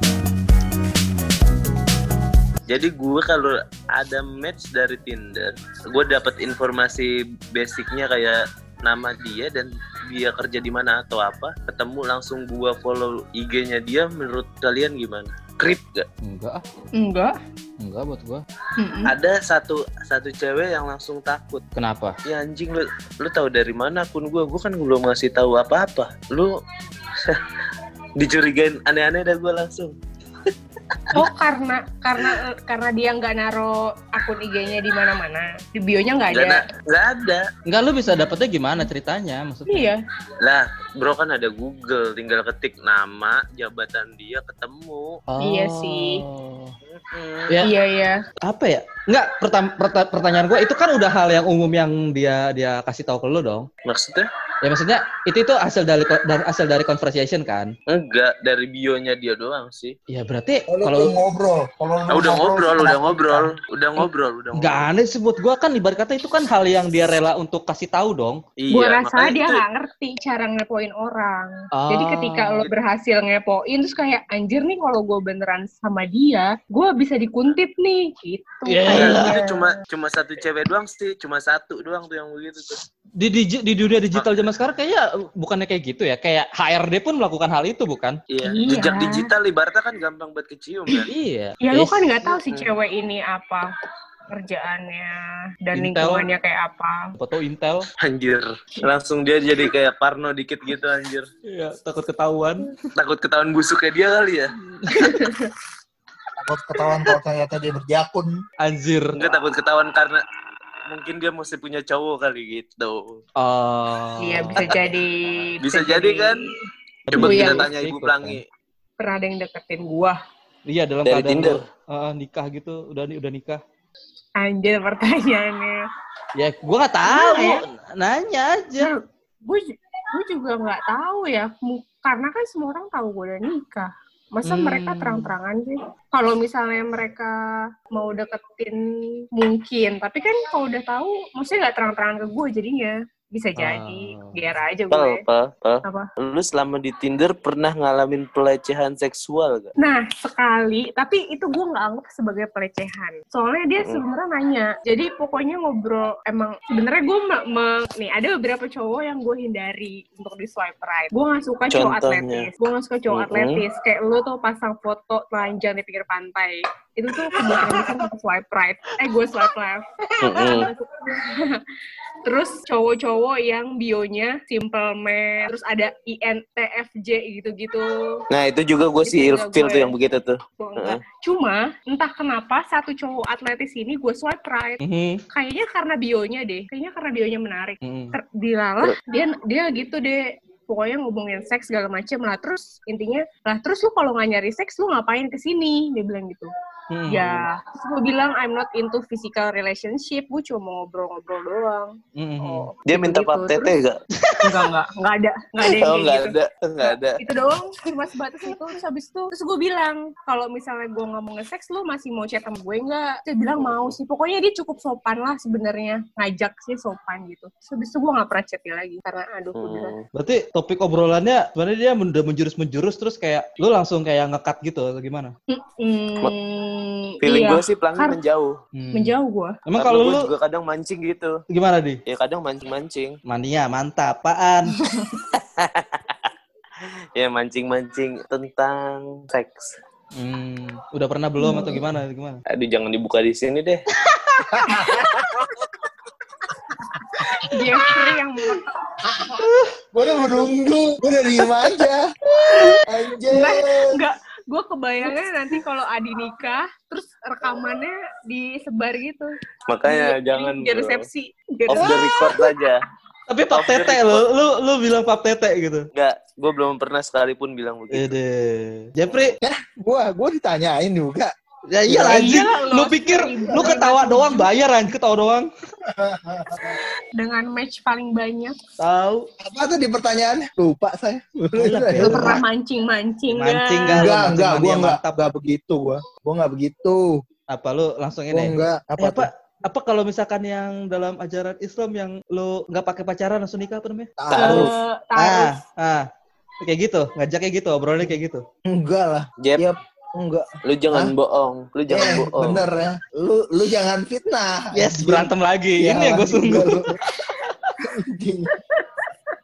Jadi gue kalau ada match dari Tinder, gue dapat informasi basicnya kayak nama dia dan dia kerja di mana atau apa. Ketemu langsung gue follow IG-nya dia. Menurut kalian gimana? Krip gak? Enggak, ah. Enggak. enggak buat gue. Mm-mm. Ada satu satu cewek yang langsung takut. Kenapa? Ya anjing lu lu tahu dari mana akun gue? Gue kan belum ngasih tahu apa-apa. Lu dicurigain aneh-aneh dah gue langsung. Oh karena karena karena dia nggak naro akun IG-nya di mana-mana, di bio-nya nggak ada. Gak, na- gak ada. Enggak, lu bisa dapetnya gimana ceritanya? Maksudnya? Iya. Lah, bro kan ada Google, tinggal ketik nama, jabatan dia ketemu. Oh. Iya sih. Mm. Mm-mm. Ya, Iya iya. apa ya? Enggak, pertam- perta- pertanyaan gue itu kan udah hal yang umum yang dia dia kasih tahu ke lu dong. Maksudnya? Ya maksudnya itu itu hasil dari dari hasil dari conversation kan? Enggak, dari bionya dia doang sih. Ya berarti Kalau kalau ngobrol, kalau lu Ah, udah Oh, sama ngobrol, udah kita. ngobrol, udah ngobrol, udah nggak ngobrol. aneh sih buat gue kan ibarat kata itu kan hal yang dia rela untuk kasih tahu dong. Iya, Gua rasa makanya dia itu- nggak ngerti cara ngepoin orang. Ah. Jadi ketika lo berhasil ngepoin, terus kayak anjir nih kalau gue beneran sama dia, gue bisa dikuntit nih, gitu. Iya. Iya, kayaknya. itu cuma cuma satu cewek doang sih, cuma satu doang tuh yang begitu tuh. di, digi- di dunia digital zaman sekarang kayaknya bukannya kayak gitu ya kayak HRD pun melakukan hal itu bukan Iya, Iya. jejak digital ibaratnya kan gampang buat kecium kan. iya Ya lu kan nggak Yes. tahu si cewek ini apa kerjaannya dan Intel. lingkungannya kayak apa. foto Intel Anjir, langsung dia jadi kayak Parno dikit gitu anjir. iya takut ketahuan Takut ketahuan busuknya dia kali ya. Takut ketahuan kalau ternyata dia berjakun. anjir Enggak takut ketahuan karena mungkin dia masih punya cowok kali gitu. oh Iya bisa jadi. Bisa jadi kan? Aduh, Coba Iya. kita ikut, tanya Ibu ikut, Pelangi. Pernah ada yang deketin gua. kan. iya dalam Dari keadaan Tinder. lu, uh, nikah gitu udah ni- udah nikah Anjir pertanyaannya. ya gua nggak tahu Iya. nanya aja Ya, gue gue juga nggak tahu ya mu- karena kan semua orang tahu gue udah nikah masa Hmm. mereka terang-terangan sih kalau misalnya mereka mau deketin mungkin tapi kan kalau udah tahu maksudnya nggak terang-terangan ke gue jadinya bisa jadi Ah. biar aja Pel, gue pel, pel. Apa? Lu selama di Tinder pernah ngalamin pelecehan seksual gak? Nah, sekali, tapi itu gue nggak anggap sebagai pelecehan. Soalnya dia Mm. sebenarnya nanya. Jadi pokoknya ngobrol emang sebenarnya gue me- me- nih ada beberapa cowok yang gue hindari untuk di swipe right. Gue nggak suka cowok Contohnya? atletis. Gue nggak suka cowok Mm-mm. atletis. Kayak lu tuh pasang foto telanjang di pinggir pantai. Itu tuh kemungkinan besar gue swipe right. Eh, gue swipe left. Mm. Terus cowok-cowok yang bionya simple man, terus ada INTFJ gitu-gitu. Nah itu juga gue Itu si juga ilfil gue. tuh yang begitu tuh. Gua enggak. Gitu. Cuma entah kenapa satu cowok atletis ini gue swipe right. Mhm, Kayaknya karena bionya deh. Kayaknya karena bionya menarik. mhm. Ter dilalah dia dia gitu deh. Pokoknya ngomongin seks segala macem lah. Terus intinya lah terus lu kalau nggak nyari seks lu ngapain kesini? Dia bilang gitu. Mhm. Hmm. Ya. Terus gue bilang I'm not into physical relationship. Gue cuma mau ngobrol-ngobrol doang. Mhm. Hmm. Oh. Dia minta gitu-gitu. pap tete gak? Terus- Enggak enggak enggak ada enggak ada yang Oh kayak nggak gitu ada, nggak ada. itu doang cuma sebatas itu terus habis itu terus gue bilang kalau misalnya gue nggak mau nge-sex lu masih mau chat sama gue nggak dia bilang mau sih pokoknya dia cukup sopan lah sebenarnya ngajak sih sopan gitu terus habis itu gue nggak pernah chat dia lagi karena aduh gue bilang Hmm. Berarti topik obrolannya sebenarnya dia men- udah menjurus-menjurus terus kayak lu langsung kayak ngekat gitu atau gimana? "Mm, Feeling iya gue sih pelangi Kar- menjauh. Hmm. menjauh gue Karena Emang kalau gua lu juga kadang mancing gitu. gimana di? Ya kadang mancing-mancing. Mania mantap, apaan? Ya mancing-mancing tentang seks. Hmm, udah pernah belum atau gimana? Gimana? Aduh jangan dibuka di sini deh. Jeffrey yang Gue udah menunggu, gue udah diem aja. Anjir. Nah, nggak gue kebayangnya nanti kalau Adi nikah terus rekamannya disebar gitu Makanya Di- jangan di bro. resepsi di Off the resepsi. record aja. Tapi pap Off the tete record. lu, lu lu bilang pap tete gitu. Enggak, gue belum pernah sekalipun bilang begitu. Ede. Jepri, Gue gue ditanyain juga. ya iya anjing. Iya, lo Lu pikir seribu. lu ketawa doang bayar anjing ketawa doang. dengan match paling banyak Tahu. Apa tuh di pertanyaan? Lupa saya. ya. Lu Lu pernah mancing-mancing nggak? Mancing nggak? Enggak, enggak, Mania gue enggak, mantap. enggak begitu gue. Gue enggak begitu. Apa lu langsung Gue ini? Oh, enggak, Eh, apa, apa? tuh? apa kalau misalkan yang dalam ajaran Islam yang lo nggak pakai pacaran langsung nikah apa namanya? Taruh. Eh, Ah, taruh. ah. Kayak gitu, ngajaknya gitu, obrolannya kayak gitu. Enggak lah. Jep, Yap, enggak. lu jangan bohong. Lu jangan Eh, bohong. bener ya. Lu lu jangan fitnah. Yes, Anjing. berantem lagi. Ya, Ini yang gue Iya, sungguh. lu. Anjing.